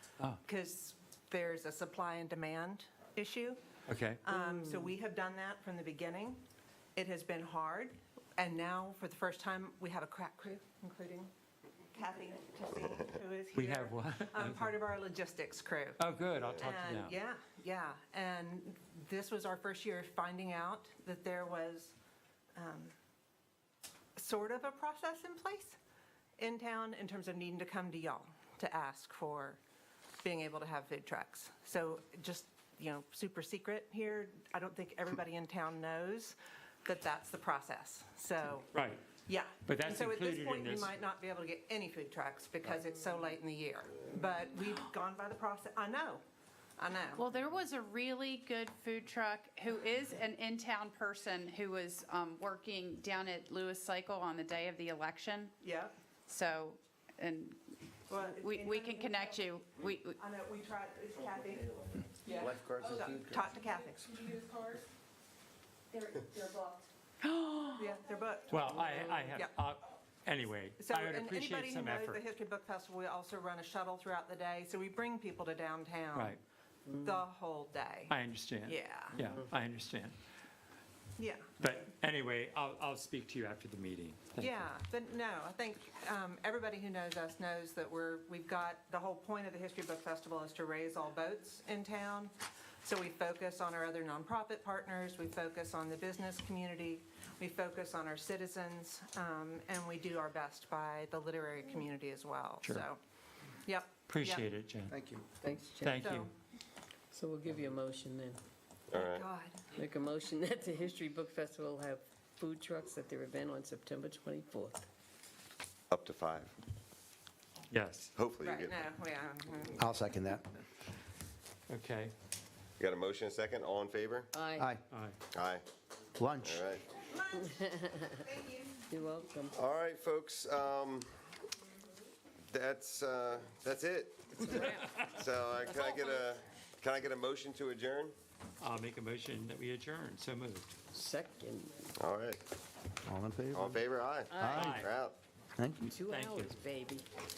Ah. because there's a supply and demand issue. Okay. Um, So we have done that from the beginning. It has been hard, and now, for the first time, we have a crack crew, including Kathy, Justine, who is here. We have what? Um, Part of our logistics crew. Oh, good, I'll talk to And, you now. Uh, yeah, yeah, and this was our first year finding out that there was um, sort of a process in place in town in terms of needing to come to y'all to ask for being able to have food trucks. So just, you know, super secret here, I don't think everybody in town knows that that's the process, so. Right. Yeah. But that's And so at this included in point, we this. might not be able to get any food trucks because it's so late in the year. But we've gone by the process, I know, I know. Well, there was a really good food truck who is an in-town person who was um, working down at Lewis Cycle on the day of the election. Yeah. So, and we, we can connect you. We, we- I know, we tried, it's Kathy. Yeah. Lifeguards and So, food trucks. Talk to Kathy. They're, they're booked. Yeah, they're booked. Well, I, I have, Yeah. uh, anyway, So, I would and appreciate some Anybody who knows the effort. History Book Festival, we also run a shuttle throughout the day, so we bring people to downtown. Right. The whole day. I understand. Yeah. Yeah, I understand. Yeah. But anyway, I'll, I'll speak to you after the meeting. Thank you. Yeah, but no, I think um, everybody who knows us knows that we're, we've got, the whole point of the History Book Festival is to raise all boats in town. So we focus on our other nonprofit partners, we focus on the business community, we focus on our citizens, um, and we do our best by the literary community as well. Sure. So, yep. Appreciate it, Jen. Thank you. Thanks, Jen. Thank you. So we'll give you a motion then. All right. God. Make a motion that the History Book Festival have food trucks at their event on September 24th. Up to five. Yes, Hopefully you Right, get, no, yeah. mm-hmm. I'll second that. okay. you got a motion and a second, all in favor? Aye. Aye. All right. Aye, Lunch. all right. Thank you. You're welcome. All right, folks, um, that's, uh, that's it. So I- can I get a, can I get a motion to adjourn? I'll make a motion that we adjourn, so moved. Second, All right, All in favor? all in favor, aye. Aye. We're out. Thank you. two Thank you. hours, baby.